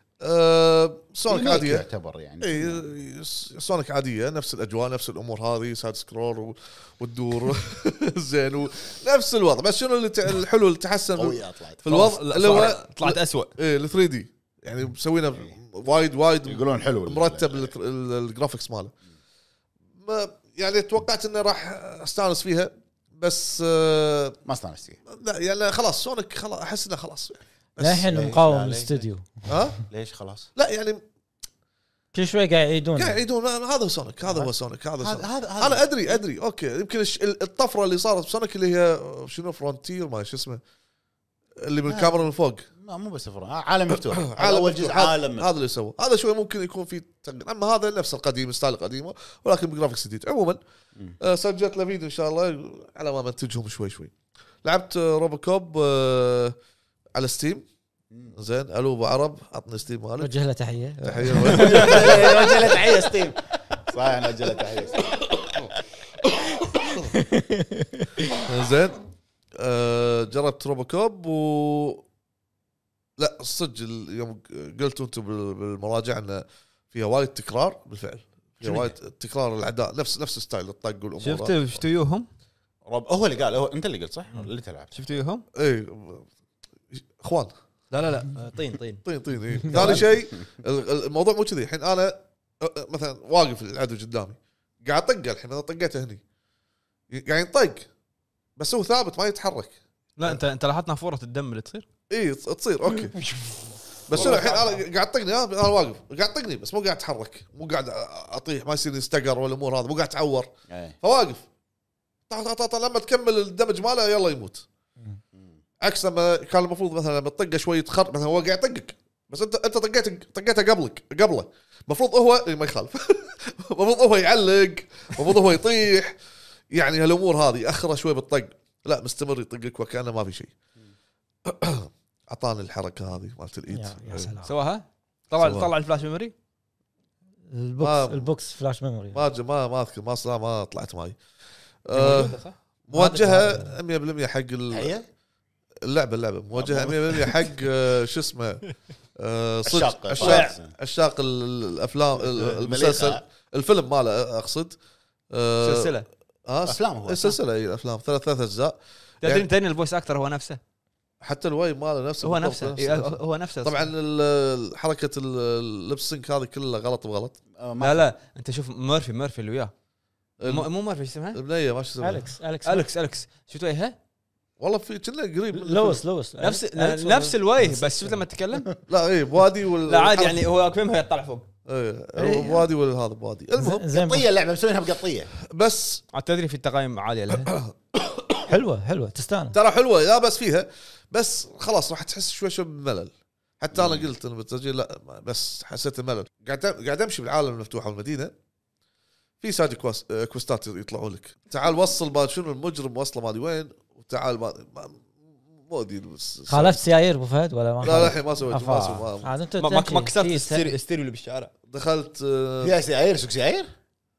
آه، سونيك ريميك عاديه يعتبر يعني إيه. اي سونيك عاديه نفس الاجواء نفس الامور هذه ساد سكرول و- وتدور زين ونفس الوضع بس شنو اللي ت- الحلو اللي تحسن قويه طلعت في الوضع لا، اللي هو صراحة طلعت اسوء ايه ال 3 دي يعني مسوينا وايد وايد يقولون حلو مرتب ال- ال- الجرافكس ماله ما- يعني توقعت انه راح استانس فيها بس آه، ما استانست فيه لا يعني خلاص سونيك خلاص احس انه خلاص يعني بس- للحين ليش؟ مقاوم لا، ليش؟ الاستوديو ها ليش خلاص لا يعني كل شوي قاعد يعيدون قاعد يعيدون إيه، لا، هذا هو سونيك هذا هو سونيك هذا هذا سونيك هذا انا هذا ادري ادري اوكي يمكن الش- ال- الطفره اللي صارت بسونيك اللي هي شنو فرونتير ما شو اسمه اللي من آه. الكاميرا من فوق ما مو بس فرع عالم مفتوح عالم عالم اول جزء مفتوح. هذا- عالم مفتوح. هذا اللي سوى هذا شوي ممكن يكون في تغيير اما هذا نفس القديم ستايل القديم ولكن بجرافيكس جديد عموما مم. آه، سجلت له فيديو ان شاء الله على ما منتجهم شوي شوي لعبت آه، روبو كوب آه، على ستيم زين الو ابو عرب عطني ستيم مالك وجه له تحيه إيه. تحيه وجه له تحيه ستيف صحيح وجه له تحيه ستيف. زين آه، جربت روبوكوب و لا صدق ال- يوم قلتوا انتم بال- بالمراجعه ان فيها وايد تكرار بالفعل فيها شنو وايد تكرار الاعداء نفس نفس ستايل الطق والامور شفت شفت ويوهم؟ رب هو اللي قال هو انت اللي قلت صح؟ اللي تلعب شفت ويوهم؟ اي اخوان لا لا لا آه، طين طين طين طين اي ثاني شيء ال- ال- الموضوع مو كذي الحين انا أ- أ- مثلا واقف العدو قدامي قاعد طقه الحين انا طقيته هني ي- قاعد ينطق بس هو ثابت ما يتحرك لا انت انت لاحظت نافوره الدم اللي تصير؟ اي إيه، تصير اوكي بس انا الحين انا قاعد طقني انا أنا واقف قاعد طقني بس مو قاعد اتحرك مو قاعد اطيح ما يصير استقر والامور هذا مو قاعد اتعور إيه. فواقف طا طا طا طا لما تكمل الدمج ماله يلا يموت عكس لما كان المفروض مثلا لما تطقه شوي تخر مثلا هو قاعد يطقك بس انت انت طقيت طقيته قبلك قبله المفروض هو إي ما يخالف المفروض هو يعلق المفروض هو يطيح يعني هالامور هذه اخره شوي بالطق لا مستمر يطقك وكانه ما في شيء اعطاني الحركه هذه مالت الايد يا يا سلام آه. سواها طلع سواها. طلع الفلاش ميموري البوكس ما- البوكس فلاش ميموري ما ج- ما ما اذكر ما صار- ما طلعت معي آه، موجودة صح؟ موجهه 100% حق ال- هي اللعبه اللعبه موجهه 100% حق آه، شو اسمه آه، صدق عشاق. عشاق عشاق ال- ال- الافلام ال- آه. المسلسل الفيلم ماله اقصد آه، سلسله اه افلام هو سلسله اي الافلام إيه، ثلاث ثلاث اجزاء تدري يعني- تدري الفويس اكتر هو نفسه حتى الوي ماله نفسه هو بالضبط نفسه إيه، هو نفسه طبعا ال- حركه اللبس سينك هذه كلها غلط بغلط آه، ما- لا لا انت شوف مورفي مورفي اللي وياه مو الم- مو مورفي شو اسمها؟ البنيه ما شو اسمها اليكس اليكس الكس الكس شفت وجهها؟ والله في كنا قريب من لويس لويس إيه؟ نفس أليكس آه، نفس الوجه بس شفت لما تتكلم؟ الفيلم. لا اي بوادي وال لا عادي يعني هو اكمها يطلع فوق اي بوادي ولا هذا بوادي المهم زين قطيه اللعبه مسوينها بقطيه بس عاد تدري في تقايم عاليه لها حلوه حلوه تستانس ترى حلوه لا بس فيها بس خلاص راح تحس شوي شوي بملل حتى انا قلت انا بالتسجيل لا ما- بس حسيت الملل قاعد قاعد امشي بالعالم المفتوح والمدينه في سادي كواس... آه، كوستات يطلعوا لك تعال وصل ما شنو المجرم وصله ما ادري وين وتعال ما ما- مو ادري بس- خالفت سيايير ابو فهد ولا ما لا لا خالفت؟ الحين ما سويت ما سويت أفا. ما- عاد انت ما- ما تمشي. ما كسرت في الستيريو الستيريو اللي بالشارع دخلت آه، فيها سيايير سوق سيايير